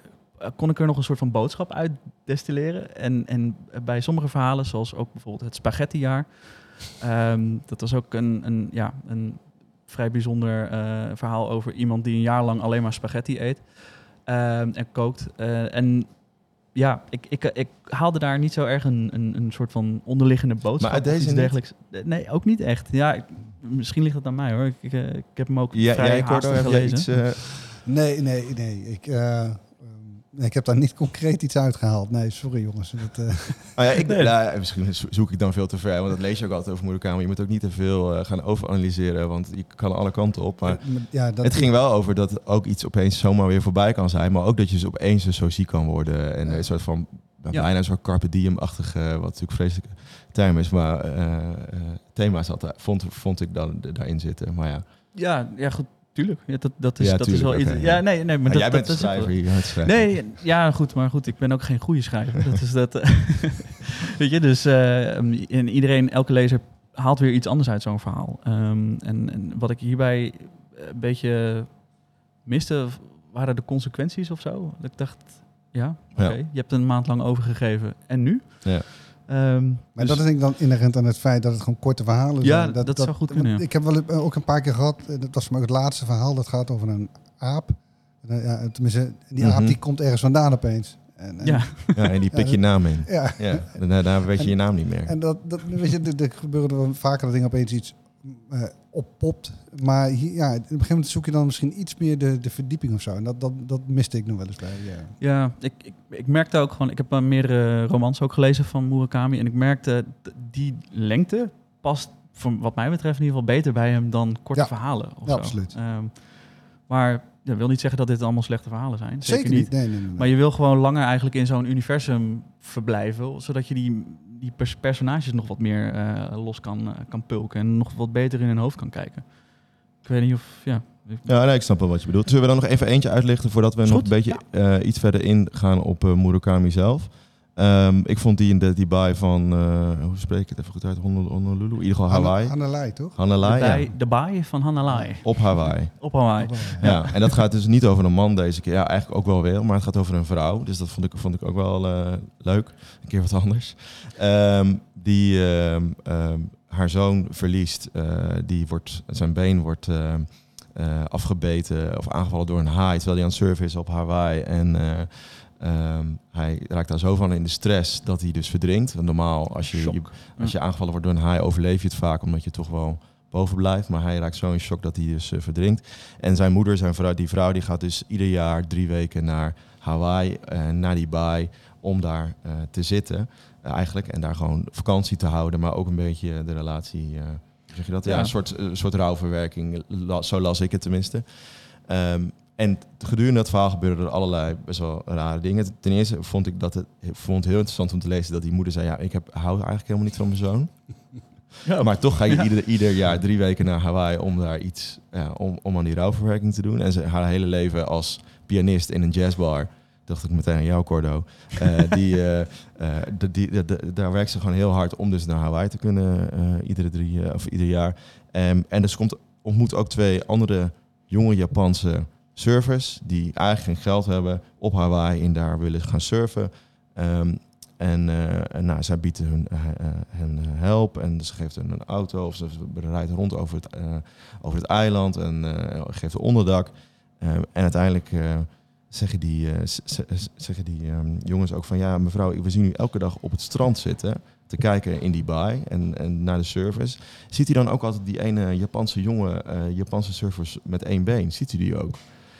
eh, kon ik er nog een soort van boodschap uit destilleren. En, en bij sommige verhalen, zoals ook bijvoorbeeld het spaghettijaar... dat was ook een, een, ja, een vrij bijzonder verhaal over iemand die een jaar lang alleen maar spaghetti eet en kookt. Eh, en ja, ik, ik, ik haalde daar niet zo erg een, een, een soort van onderliggende boodschap. Maar uit deze dergelijks. Eh, Nee, ook niet echt. Ja, ik- misschien ligt dat aan mij hoor. Ik, ik, eh, ik heb hem ook Ja, vrij jij, haastig gelezen. iets... eh, Nee, nee, nee. Ik, eh, ehm, nee, ik heb daar niet concreet iets uitgehaald. Nee, sorry jongens. Dat, eh, Oh ja, ik, Nee. nou, misschien zo- zoek ik dan veel te ver, want dat lees je ook altijd over Murakami. Je moet ook niet te veel eh, gaan overanalyseren, want je kan alle kanten op. Maar ja, dat, het ging wel over dat ook iets opeens zomaar weer voorbij kan zijn, maar ook dat je dus opeens dus zo ziek kan worden. En Ja. een soort van, Ja. bijna een soort carpe diem-achtige, wat natuurlijk vreselijke term is, maar eh, eh, thema zat daar, vond, vond ik dan daarin zitten. Maar ja, Ja, ja, goed, tuurlijk. Ja, dat, dat is, Ja, dat is wel iets. ja. nee, nee, maar Maar dat, jij bent dat is ook schrijver schrijver. Nee, ja, goed, maar goed, ik ben ook geen goede schrijver. Dat is dat. eh, Weet je, dus eh, en iedereen, elke lezer haalt weer iets anders uit zo'n verhaal. Ehm, en, en wat ik hierbij een beetje miste, waren de consequenties of zo. Dat ik dacht, ja, oké, Ja. je hebt een maand lang overgegeven en nu? Ja. Ehm, Maar dus- dat is denk ik dan inherent aan het feit dat het gewoon korte verhalen Ja, zijn. dat zou goed kunnen, ja. Ik heb wel eh, ook een paar keer gehad, eh, dat was maar ook het laatste verhaal, dat gaat over een aap. En, eh, ja, tenminste, die Mhm. aap die komt ergens vandaan opeens. En, en- ja, Ja, en die pik je naam in. ja. Ja, daarna weet je je naam niet meer. En dat, dat weet je, er- er gebeuren wel vaker dat ding opeens iets eh, oppopt. Maar hier, ja, op een gegeven moment zoek je dan misschien iets meer de, de verdieping of zo. En dat, dat, dat miste ik nog wel eens bij. Ja. Ja, ik, ik, ik merkte ook gewoon, ik heb meerdere romans ook gelezen van Murakami. En ik merkte die lengte past, voor wat mij betreft, in ieder geval beter bij hem dan korte Ja. verhalen. Of Ja, zo. absoluut. Ehm, maar dat wil niet zeggen dat dit allemaal slechte verhalen zijn. Zeker, Zeker niet. Nee, nee. Maar je wil gewoon langer eigenlijk in zo'n universum verblijven, zodat je die, die pers- personages nog wat meer eh, los kan, eh, kan pulken en nog wat beter in hun hoofd kan kijken. Ik weet niet of, ja. Ja, nee, ik snap wel wat je bedoelt. Zullen we dan nog even eentje uitlichten voordat we nog een beetje eh, iets verder ingaan op Murakami zelf? Ehm, ik vond die in de die bij van, eh, hoe spreek ik het even goed uit, Honolulu, in ieder geval Hawaii. Hanalei, toch? De, Hanalei, ja. baai, de baai van Hanalei Op Hawaii. op Hawaii. Ja, en dat gaat dus niet over een man deze keer. Ja, eigenlijk ook wel weer, maar het gaat over een vrouw. Dus dat vond ik, vond ik ook wel eh, leuk. Een keer wat anders. Ehm, die ehm, haar zoon verliest. Eh, die wordt, zijn been wordt afgebeten of aangevallen door een haai. Terwijl hij aan het surfen is op Hawaii. En eh, ehm, hij raakt daar zo van in de stress dat hij dus verdrinkt. Want normaal, als je, als je aangevallen wordt door een haai, overleef je het vaak. Omdat je toch wel boven blijft. Maar hij raakt zo in shock dat hij dus eh, verdrinkt. En zijn moeder, zijn vrouw, die vrouw, die gaat dus ieder jaar drie weken naar Hawaii, eh, naar die baai, om daar eh, te zitten eigenlijk. En daar gewoon vakantie te houden, maar ook een beetje de relatie, zeg je dat? Ja, Ja. een soort, soort rouwverwerking, la- zo las ik het tenminste. Ehm, en gedurende het verhaal gebeurden er allerlei best wel rare dingen. Ten eerste vond ik dat het vond heel interessant om te lezen dat die moeder zei: Ja, ik heb, hou eigenlijk helemaal niet van mijn zoon. Ja, Maar toch ga je Ja. ieder, ieder jaar drie weken naar Hawaii om daar iets, ja, om, om aan die rouwverwerking te doen. En ze, haar hele leven als pianist in een jazzbar dacht ik meteen aan jou, Cordo. Eh, die, eh, eh, de- die, de- de- daar werkt ze gewoon heel hard om dus naar Hawaii te kunnen, iedere drie of ieder jaar. Ehm, en dus komt, ontmoet ook twee andere jonge Japanse surfers die eigenlijk geen geld hebben op Hawaii en daar willen gaan surfen. Ehm, en eh, en nou, zij biedt hun, eh, eh, hen help en ze geeft hen een auto of ze rijdt rond over het, over het eiland en geeft een onderdak. Ehm, en uiteindelijk zeggen die, zeggen die ehm, jongens ook van ja mevrouw, we zien u elke dag op het strand zitten te kijken in die baai en, en naar de surfers. Ziet u dan ook altijd die ene Japanse jonge eh, Japanse surfers met één been? Ziet u die ook?